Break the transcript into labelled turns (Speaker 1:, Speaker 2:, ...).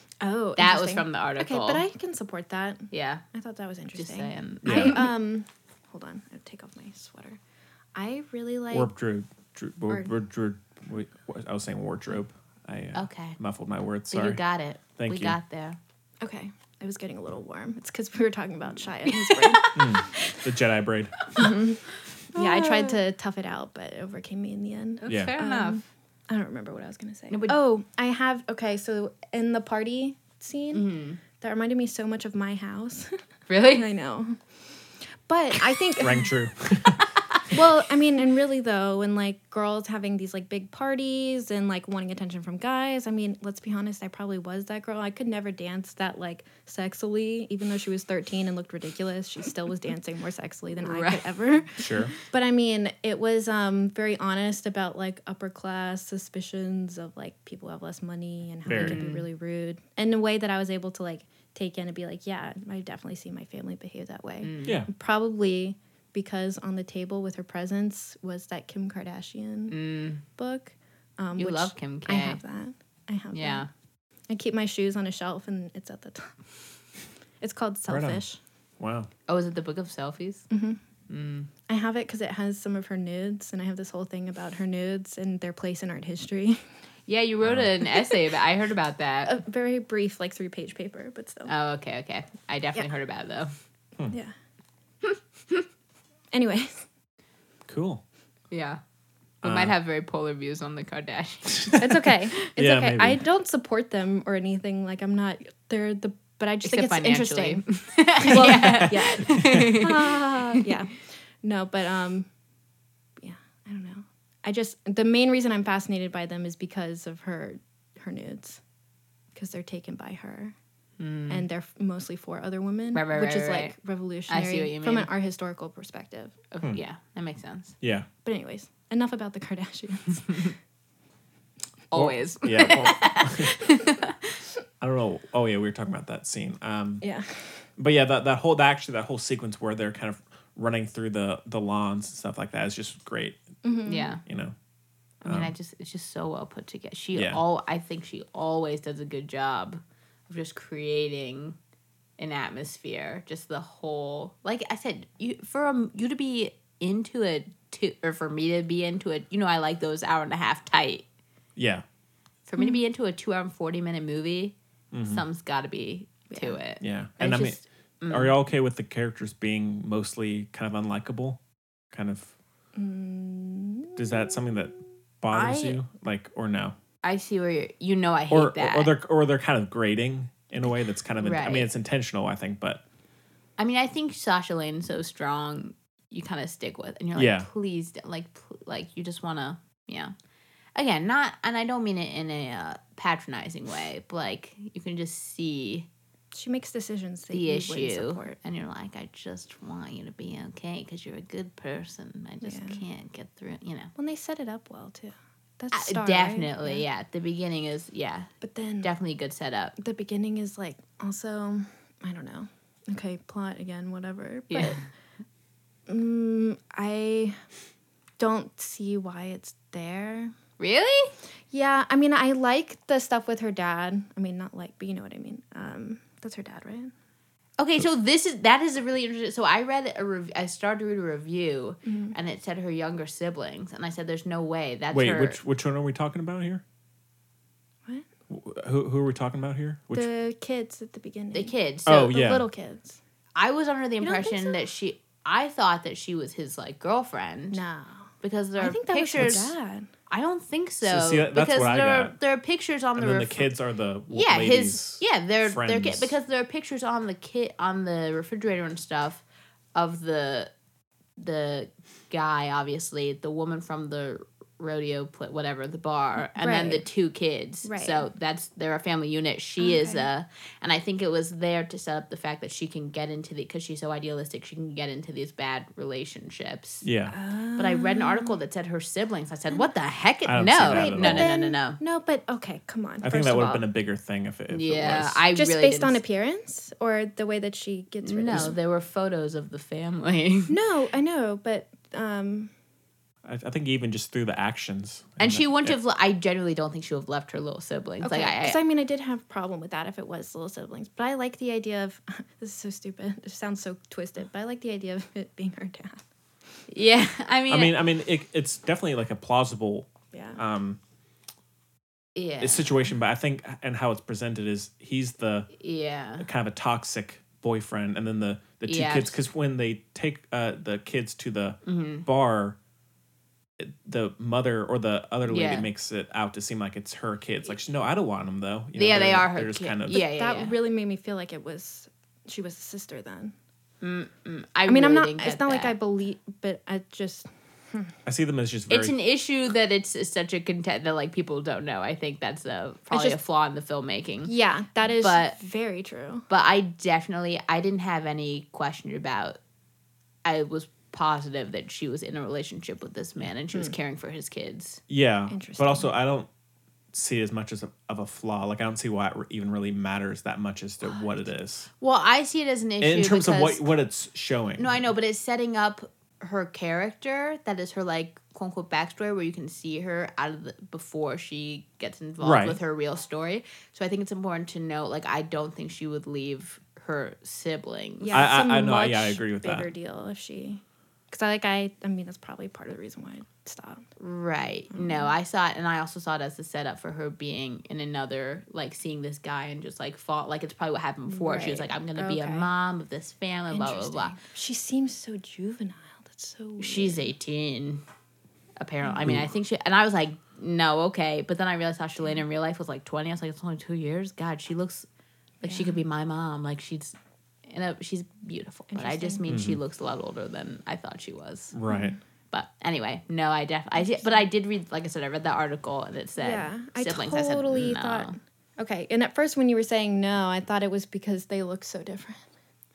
Speaker 1: Oh,
Speaker 2: That was
Speaker 1: interesting.
Speaker 2: from the article.
Speaker 1: Okay, but I can support that.
Speaker 2: yeah,
Speaker 1: I thought that was
Speaker 2: just
Speaker 1: interesting.
Speaker 2: saying.
Speaker 1: I um, hold on, I take off my sweater. I really like.
Speaker 3: warp droop. droop
Speaker 1: Or-
Speaker 3: warp, warp, droop. Wait, what- I was saying wardrobe. I uh,
Speaker 2: Okay.
Speaker 3: muffled my words.
Speaker 2: So you
Speaker 3: Sorry.
Speaker 2: got it.
Speaker 3: Thank
Speaker 2: we
Speaker 3: you.
Speaker 2: got there.
Speaker 1: okay, I was getting a little warm. It's because we were talking about Shia. And his brain.
Speaker 3: the Jedi braid.
Speaker 1: yeah, I tried to tough it out, but it overcame me in the end.
Speaker 3: Yeah.
Speaker 2: Fair enough.
Speaker 1: I don't remember what I was gonna say.
Speaker 2: Oh. No, but-
Speaker 1: oh, I have. Okay, so in the party scene,
Speaker 2: Mm-hmm.
Speaker 1: that reminded me so much of my house.
Speaker 2: Really?
Speaker 1: I know. But I think
Speaker 3: Rang true.
Speaker 1: well, I mean, and really though, when like girls having these like big parties and like wanting attention from guys, I mean, let's be honest, I probably was that girl. I could never dance that like sexily, even though she was 13 and looked ridiculous. She still was dancing more sexily than I
Speaker 2: Right.
Speaker 1: could ever.
Speaker 3: Sure.
Speaker 1: But I mean, it was um very honest about like upper class suspicions of like people who have less money and how
Speaker 3: Very.
Speaker 1: they can be really rude. And the way that I was able to like take in and be like, yeah, I definitely see my family behave that way.
Speaker 3: Yeah.
Speaker 1: Probably because on the table with her presence was that Kim Kardashian book. Um,
Speaker 2: Mm. You
Speaker 1: which
Speaker 2: love Kim K.
Speaker 1: I have that. I have
Speaker 2: Yeah.
Speaker 1: that. I keep my shoes on a shelf and it's at the top. It's called
Speaker 3: Right on.
Speaker 1: Selfish.
Speaker 3: Wow.
Speaker 2: Oh, is it the book of selfies?
Speaker 1: I have it because it has some of her nudes, and I have this whole thing about her nudes and their place in art history.
Speaker 2: Yeah, you wrote an essay about. I heard about that.
Speaker 1: A very brief, like three page paper, but still.
Speaker 2: Oh, okay, okay. I definitely heard about it though.
Speaker 1: Yeah. Anyways,
Speaker 3: Cool.
Speaker 2: Yeah. We might have very polar views on the Kardashians.
Speaker 1: it's okay. It's
Speaker 3: Yeah,
Speaker 1: okay.
Speaker 3: maybe.
Speaker 1: I don't support them or anything. Like, I'm not, they're the, but I just
Speaker 2: Except
Speaker 1: think it's
Speaker 2: financially.
Speaker 1: interesting. well, yeah. Yeah. Ah, yeah. No, but, um, yeah, I don't know. I just, the main reason I'm fascinated by them is because of her, her nudes, because they're taken by her. And they're f- mostly for other women,
Speaker 2: Hmm. Right, right,
Speaker 1: which
Speaker 2: right,
Speaker 1: is
Speaker 2: right.
Speaker 1: like revolutionary
Speaker 2: you
Speaker 1: from
Speaker 2: mean.
Speaker 1: an art historical perspective.
Speaker 2: Oh, Yeah, that makes sense.
Speaker 3: Yeah.
Speaker 1: But anyways, enough about the Kardashians.
Speaker 2: Always.
Speaker 3: Yeah. well- I don't know. Oh yeah, we were talking about that scene. Um,
Speaker 1: yeah.
Speaker 3: but yeah, that that whole that actually that whole sequence where they're kind of running through the the lawns and stuff like that is just great.
Speaker 2: Yeah.
Speaker 3: You know.
Speaker 2: I mean, I just it's just so well put together. She
Speaker 3: Yeah.
Speaker 2: all I think she always does a good job of just creating an atmosphere, just the whole. Like I said, you for um, you to be into it to or for me to be into it, you know, I like those hour and a half tight.
Speaker 3: Yeah.
Speaker 2: For me to
Speaker 3: Mm.
Speaker 2: be into a two hour and forty minute movie, something's got to be to it.
Speaker 3: Mm-hmm. Yeah. And I,
Speaker 2: just- um,
Speaker 3: mean, are y'all okay with the characters being mostly kind of unlikable? Kind of. Is that something that bothers
Speaker 2: I-
Speaker 3: you, like, or no,
Speaker 2: I see where you're, you know I hate
Speaker 3: or, or
Speaker 2: that.
Speaker 3: or they're or they're kind of grading in a way that's kind of. in- I
Speaker 2: Right.
Speaker 3: mean, it's intentional, I think, but
Speaker 2: I mean, I think Sasha Lane's so strong, you kind of stick with, and you're like,
Speaker 3: Yeah.
Speaker 2: please, don't- like, pl- like you just want to, yeah. Again, not, and I don't mean it in a uh, patronizing way, but like you can just see
Speaker 1: She makes decisions that
Speaker 2: the
Speaker 1: you wouldn't
Speaker 2: issue,
Speaker 1: support.
Speaker 2: and you're like, I just want you to be okay because you're a good person. I just
Speaker 1: Yeah.
Speaker 2: can't get through, you know.
Speaker 1: When they set it up well too. That's
Speaker 2: I-
Speaker 1: Star, right?
Speaker 2: Uh, definitely, yeah. The beginning is, yeah,
Speaker 1: But then
Speaker 2: definitely a good setup.
Speaker 1: the beginning is like also I don't know. Okay, plot again, whatever. But
Speaker 2: Yeah,
Speaker 1: mm, I don't see why it's there.
Speaker 2: really?
Speaker 1: Yeah, I mean, I like the stuff with her dad. I mean, not like, but you know what I mean. Um, that's her dad, right?
Speaker 2: Okay, so this is that is a really interesting. So I read a rev- I started to read a review,
Speaker 1: Mm-hmm.
Speaker 2: and it said her younger siblings, and I said, "There's no way that's
Speaker 3: wait,
Speaker 2: her."
Speaker 3: which which one are we talking about here?
Speaker 1: What?
Speaker 3: Wh- Who who are we talking about here? Which
Speaker 1: the kids at the beginning.
Speaker 2: the kids.
Speaker 3: Oh,
Speaker 2: So
Speaker 3: yeah.
Speaker 1: the little kids.
Speaker 2: I was under the
Speaker 1: don't think
Speaker 2: impression
Speaker 1: so?
Speaker 2: that she. I thought that she was his like girlfriend
Speaker 1: No,
Speaker 2: because there
Speaker 1: I
Speaker 2: are
Speaker 1: think that
Speaker 2: pictures.
Speaker 1: was her dad.
Speaker 2: I don't think so.
Speaker 3: see, that- that's
Speaker 2: because
Speaker 3: what I
Speaker 2: there are
Speaker 3: got.
Speaker 2: there are pictures on
Speaker 3: and
Speaker 2: the
Speaker 3: then the
Speaker 2: ref-
Speaker 3: kids are the w-
Speaker 2: yeah
Speaker 3: ladies.
Speaker 2: his yeah they're they're ki-
Speaker 3: friends.
Speaker 2: because there are pictures on the kit on the refrigerator and stuff of the the guy obviously the woman from the rodeo pla whatever the bar and then the
Speaker 1: Right.
Speaker 2: two kids
Speaker 1: Right.
Speaker 2: so that's they're a family unit she is a and i think it was there to set up the fact that she can get into the because she's so idealistic she can get into these bad relationships
Speaker 3: yeah.
Speaker 2: but i read an article that said her siblings i
Speaker 1: Oh.
Speaker 2: said what the heck
Speaker 3: I
Speaker 2: no
Speaker 3: don't see that at
Speaker 2: no no
Speaker 3: all.
Speaker 2: no no no
Speaker 1: No, but okay, come on.
Speaker 3: I think
Speaker 1: First
Speaker 3: that
Speaker 1: of
Speaker 3: would have
Speaker 1: all-
Speaker 3: been a bigger thing if it, if it
Speaker 2: yeah
Speaker 3: was.
Speaker 2: i
Speaker 1: just
Speaker 2: really
Speaker 1: based
Speaker 2: didn't
Speaker 1: on
Speaker 2: see-
Speaker 1: appearance or the way that she gets rid
Speaker 2: No,
Speaker 1: of
Speaker 2: there were photos of the family.
Speaker 1: no i know but um
Speaker 3: I, I think even just through the actions.
Speaker 2: And she
Speaker 3: the-
Speaker 2: wouldn't have. Le- I generally don't think she would have left her little siblings.
Speaker 1: okay
Speaker 2: Like I,
Speaker 1: because I, mean i did have a problem with that if it was little siblings but i like the idea of this is so stupid it sounds so twisted but i like the idea of it being her dad
Speaker 2: yeah. I mean,
Speaker 3: I mean, I mean, it, it's definitely like a plausible
Speaker 2: Uh,
Speaker 1: yeah
Speaker 3: um
Speaker 2: yeah,
Speaker 3: situation, but I think and how it's presented is he's the
Speaker 2: yeah,
Speaker 3: kind of a toxic boyfriend, and then the the two
Speaker 2: Yeah.
Speaker 3: kids because when they take uh the kids to the
Speaker 2: Mm-hmm.
Speaker 3: bar. it- The mother or the other lady
Speaker 2: Yeah.
Speaker 3: makes it out to seem like it's her kids. Like, she's, no, I don't want them though. You know,
Speaker 2: yeah. They
Speaker 3: they're-
Speaker 2: are her.
Speaker 3: They're just
Speaker 2: kid.
Speaker 3: kind of
Speaker 2: yeah, yeah.
Speaker 1: that
Speaker 2: yeah.
Speaker 1: really made me feel like it was she was a sister then
Speaker 2: I,
Speaker 1: i mean
Speaker 2: really
Speaker 1: i'm not
Speaker 2: didn't
Speaker 1: it's
Speaker 2: get
Speaker 1: not like
Speaker 2: that.
Speaker 1: i believe but i just
Speaker 3: I see them as just very
Speaker 2: it's an issue that it's such a content that like people don't know. I think that's a probably a
Speaker 1: just-
Speaker 2: flaw in the filmmaking.
Speaker 1: Yeah, that is
Speaker 2: But-
Speaker 1: very true.
Speaker 2: But I definitely I didn't have any question about I was positive that she was in a relationship with this man and she was caring for his kids.
Speaker 3: yeah.
Speaker 2: Interesting.
Speaker 3: But also, I don't see it as much as a, of a flaw. Like I don't see why it re- even really matters that much as to what it is
Speaker 2: Well, I see it as Oh, an issue
Speaker 3: in terms of what
Speaker 2: because-
Speaker 3: what it's showing.
Speaker 2: No, I know, but it's setting up her character that is her like quote unquote backstory where you can see her out of the before she gets involved
Speaker 3: Right.
Speaker 2: with her real story. So I think it's important to note like I don't think she would leave her siblings.
Speaker 1: Yeah,
Speaker 3: I-
Speaker 1: it's a
Speaker 3: I- I know,
Speaker 1: Much
Speaker 3: yeah, I agree with that.
Speaker 1: bigger deal if she, because I like I. I mean, that's probably part of the reason why I stopped.
Speaker 2: Right. No, I saw it and I also saw it as the setup for her being in another like seeing this guy and just like fall like it's probably what happened before. She was
Speaker 1: Right.
Speaker 2: like, I'm gonna be a
Speaker 1: Okay.
Speaker 2: mom of this family, blah blah blah.
Speaker 1: Interesting. She seems so juvenile. That's so. Weird.
Speaker 2: She's 18. Apparently, I mean, I think she and I was like, no, okay. But then I realized how Shalane in real life was like 20. I was like, it's only two years. God, she looks like she could be my mom. Like she's, and uh, she's beautiful. But I just
Speaker 1: Interesting.
Speaker 2: mean she looks a lot older than I thought she was.
Speaker 3: Right.
Speaker 2: But anyway, no, I def I did, but I did read, like I said, I read that article and it said
Speaker 1: yeah, I
Speaker 2: siblings.
Speaker 1: totally
Speaker 2: I said,
Speaker 1: thought. Okay, and at first when you were saying no, I thought it was because they look so different.